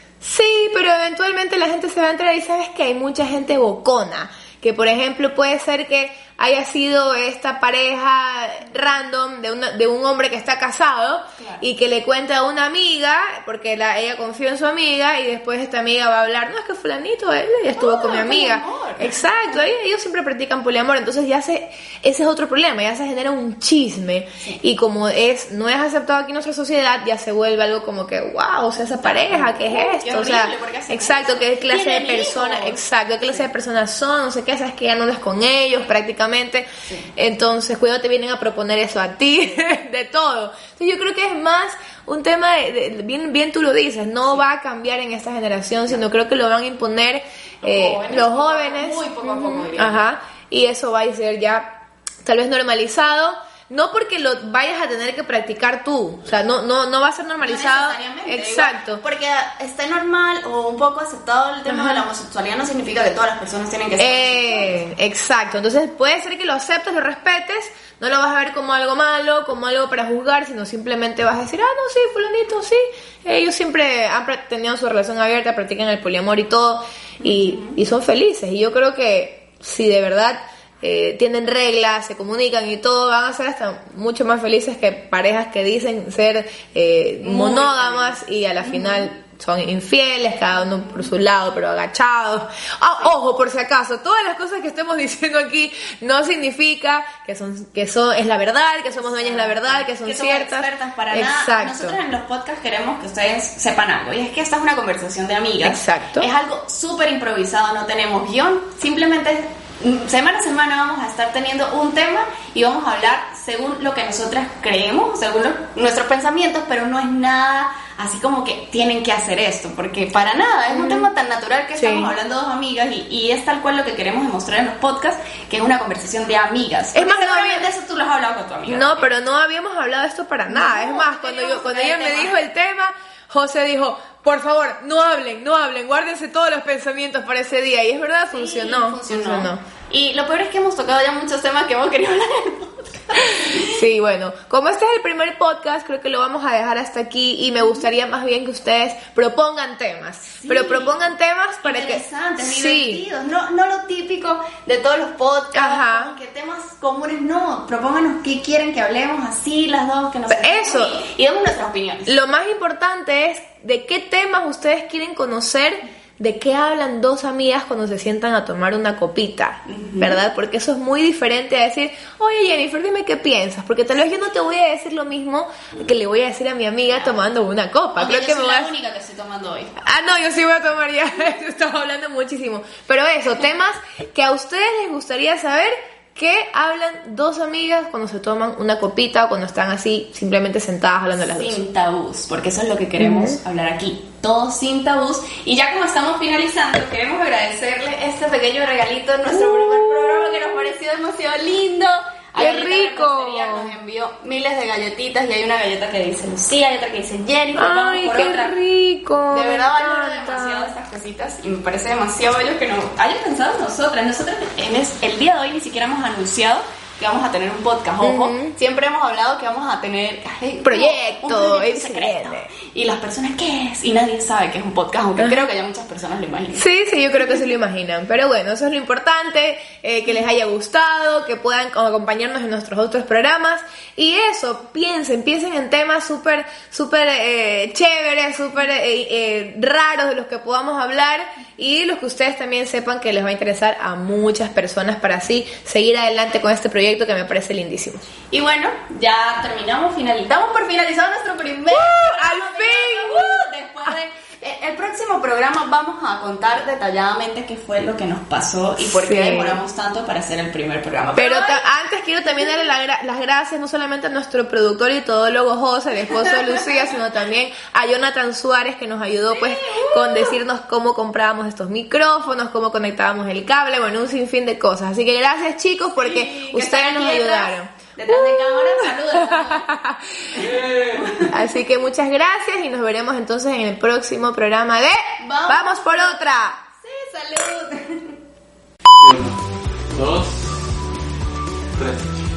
Sí, pero eventualmente la gente se va a entrar y sabes que hay mucha gente bocona. Que por ejemplo puede ser que haya sido esta pareja random de, una- de un hombre que está casado Claro. y que le cuenta a una amiga, porque la, ella confía en su amiga y después esta amiga va a hablar, no es que fulanito, él ya estuvo Ah, con mi amiga. poliamor. Exacto, ellos, siempre practican poliamor, entonces ya se, ese es otro problema, ya se genera un chisme y como es, no es aceptado aquí en nuestra sociedad, ya se vuelve algo como que, wow, o sea, esa pareja, ¿qué es Qué esto? o sea, horrible, ¿por qué hacen exacto, qué clase de personas, exacto, qué clase de personas son, no sé qué, sabes que ya no andas con ellos entonces cuidado te vienen a proponer eso a ti, de todo. Entonces yo creo que es más un tema, de, de- bien, bien tú lo dices, no va a cambiar en esta generación, sino creo que lo van a imponer eh, jóvenes, los jóvenes. muy poco a poco, yo. Ajá, y eso va a ser ya tal vez normalizado. No porque lo vayas a tener que practicar tú, o sea, no, no, no va a ser normalizado. No Exacto. porque esté normal o un poco aceptado el tema Ajá. de la homosexualidad no significa que todas las personas tienen que ser Eh, exacto, entonces puede ser que lo aceptes, lo respetes, no lo vas a ver como algo malo, como algo para juzgar, sino simplemente vas a decir, ah, no, sí, fulanito, sí, ellos siempre han tenido su relación abierta, practican el poliamor y todo, y, y son felices, y yo creo que si de verdad eh, tienen reglas, se comunican y todo, van a ser hasta mucho más felices que parejas que dicen ser eh, monógamas y a la final son infieles, cada uno por su lado, pero agachados. Ah, ojo, por si acaso, todas las cosas que estemos diciendo aquí no significa que son, que son, es la verdad, que somos dueñas de la verdad, que son que somos ciertas. expertas para Exacto. nada. Nosotros en los podcasts queremos que ustedes sepan algo. Y es que esta es una conversación de amigas. Exacto. Es algo súper improvisado, no tenemos guion. Simplemente semana a semana vamos a estar teniendo un tema y vamos a hablar según lo que nosotras creemos, según lo- nuestros pensamientos, pero no es nada así como que tienen que hacer esto, porque para nada, es un tema tan natural que Sí. estamos hablando dos amigas y, y es tal cual lo que queremos demostrar en los podcasts, que es una conversación de amigas. Es más, no seguramente había- eso tú lo has hablado con tu amiga. No, pero no habíamos hablado de esto para nada. es No, más, cuando yo cuando ella el me tema. dijo el tema, José dijo, por favor, no hablen, no hablen, guárdense todos los pensamientos para ese día. Y es verdad, Sí, funcionó, funcionó. Y lo peor es que hemos tocado ya muchos temas que hemos querido hablar en el podcast. Sí, bueno, como este es el primer podcast, creo que lo vamos a dejar hasta aquí y me gustaría más bien que ustedes propongan temas, pero propongan temas para que Interesantes, sí, divertidos, no, no lo típico de todos los podcasts, Ajá. que temas comunes, no, propónganos qué quieren que hablemos así las dos, que nos Eso. y, y demos nuestras opiniones. lo más importante es de qué temas ustedes quieren conocer, de qué hablan dos amigas cuando se sientan a tomar una copita, ¿verdad? Porque eso es muy diferente a decir, oye Jennifer, dime qué piensas, porque tal vez yo no te voy a decir lo mismo que le voy a decir a mi amiga tomando una copa. Aunque Creo yo que soy me la vas- única que estoy tomando hoy. Ah, no, yo sí voy a tomar ya. Estamos hablando muchísimo. Pero eso, temas que a ustedes les gustaría saber que hablan dos amigas cuando se toman una copita o cuando están así simplemente sentadas hablando las dos. Sin tabús, porque eso es lo que queremos hablar aquí. Todos sin tabús. Y ya como estamos finalizando, queremos agradecerle este pequeño regalito de nuestro primer programa que nos pareció demasiado lindo. ¡Qué rico! Nos envió miles de galletitas y hay una galleta que dice Lucía, hay otra que dice vamos Ay, qué otra. rico. De verdad valoro demasiado estas cositas y me parece demasiado bello que no hayan pensado en nosotras. Nosotros en el día de hoy ni siquiera hemos anunciado que vamos a tener un podcast. Ojo, siempre hemos hablado que vamos a tener ay, Proyecto, un proyecto secreto. Y las personas, ¿qué es? Y nadie sabe que es un podcast, aunque creo que ya muchas personas lo imaginan. Sí, sí, yo creo que se lo imaginan. Pero bueno, eso es lo importante, eh, que les haya gustado, que puedan acompañarnos en nuestros otros programas. Y eso, piensen, piensen en temas súper, súper eh, chéveres, súper eh, eh, raros de los que podamos hablar y los que ustedes también sepan que les va a interesar a muchas personas para así seguir adelante con este proyecto proyecto que me parece lindísimo. Y bueno, ya terminamos, finalizamos por finalizar nuestro primer. ¡Uh! ¡Al fin! ¡Uh! Después de. Eh, El próximo programa vamos a contar detalladamente qué fue lo que nos pasó y por Sí. qué demoramos tanto para hacer el primer programa. Pero antes quiero también darle la gra- las gracias no solamente a nuestro productor y todólogo José, el esposo de Lucía, sino también a Jonathan Suárez que nos ayudó pues con decirnos cómo comprábamos estos micrófonos, cómo conectábamos el cable, bueno, un sinfín de cosas. Así que gracias chicos porque Sí, ustedes nos ayudaron. Detrás de cámara, saludos. Así que muchas gracias y nos veremos entonces en el próximo programa de Vamos. Vamos por otra. Sí, salud. Uno, dos, tres.